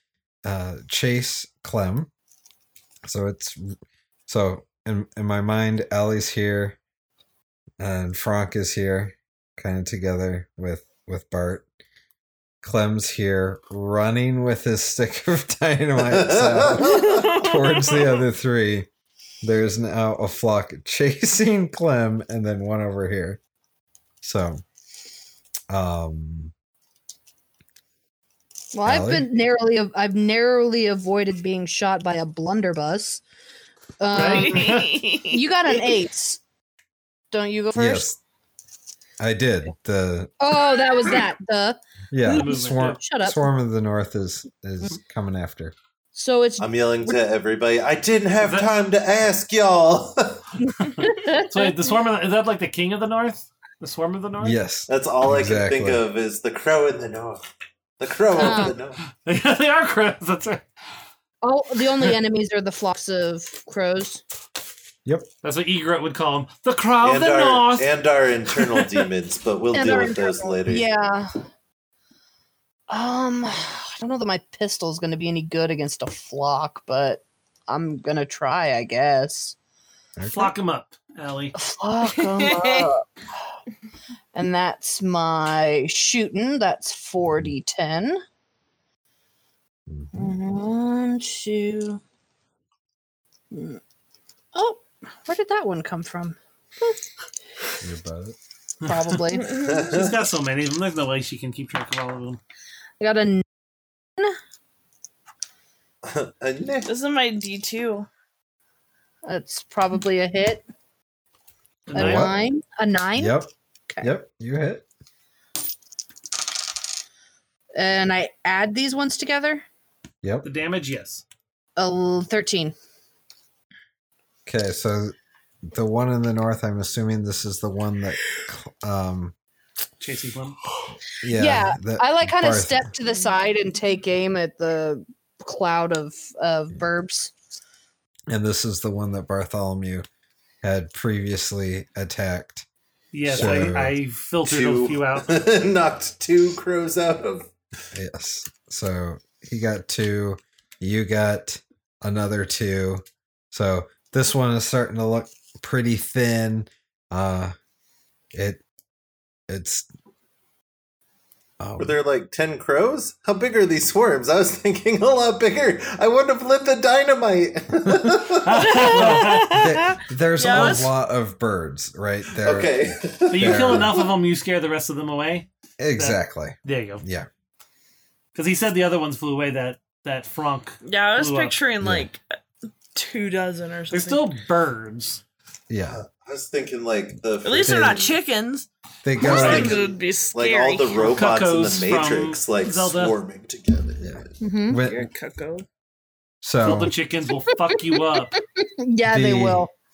uh, chase Clem. So it's so in in my mind, Ellie's here, and Frank is here, kind of together with with Bart. Clem's here, running with his stick of dynamite towards the other three. There's now a flock chasing Clem, and then one over here. So, um, Well, I've been narrowly I've narrowly avoided being shot by a blunderbuss. Um, you got an ace. Don't you go first? yes, I did. The Oh, that was that. The yeah, movement, swarm, Shut up. swarm of the north is is coming after. So it's I'm yelling to everybody. I didn't have that- time to ask y'all. So wait, the swarm of the, is that like the king of the north? The swarm of the north? Yes, That's all I can think of is the crow in the north. The crow Oh. of the north. they are crows. That's right. oh the only enemies are the flocks of crows. Yep, that's what Egret would call them. The crow of and the our north. and our internal demons, but we'll And deal our with those later. Yeah. Um, I don't know that my pistol is going to be any good against a flock, but I'm gonna try, I guess. Flock them up, Allie. Flock 'em up. And that's my shooting. That's 4d10. One, two. Oh, where did that one come from? Your butt. Probably. She's got so many of them. There's no way she can keep track of all of them. I got a n- A ne- This is my D2. That's probably a hit. A Nine. Nine. A nine. Yep. Okay. Yep. You hit. And I add these ones together. Yep. The damage, yes. A l- thirteen. Okay, so the one in the north, I'm assuming this is the one that, um, Chasing Plum. yeah, Yeah, that I like kind of step to the side and take aim at the cloud of of burbs. and this is the one that Bartholomew had previously attacked. Yes, So- I, I filtered two a few out. knocked two crows out of. Yes, so he got two, you got another two. So this one is starting to look pretty thin. Uh, it, it's. Um, Were there like ten crows? How big are these swarms? I was thinking a lot bigger. I wouldn't have lit the dynamite. there- there's Yeah, a let's- lot of birds, right there. okay. But you kill enough of them, you scare the rest of them away. Exactly. There you go. Yeah. Because he said the other ones flew away. That that Frank. Yeah, I was Blew up. picturing Yeah. like two dozen or something. They're still birds. Yeah. I was thinking like the At least they're not chickens. They Most go like- things would be like scary. all the robots in Cuckoos the from Matrix, like Zelda. swarming together. Yeah. Mm-hmm. when- You're a cuckoo. Kill so the chickens will fuck you up. Yeah, they The- will.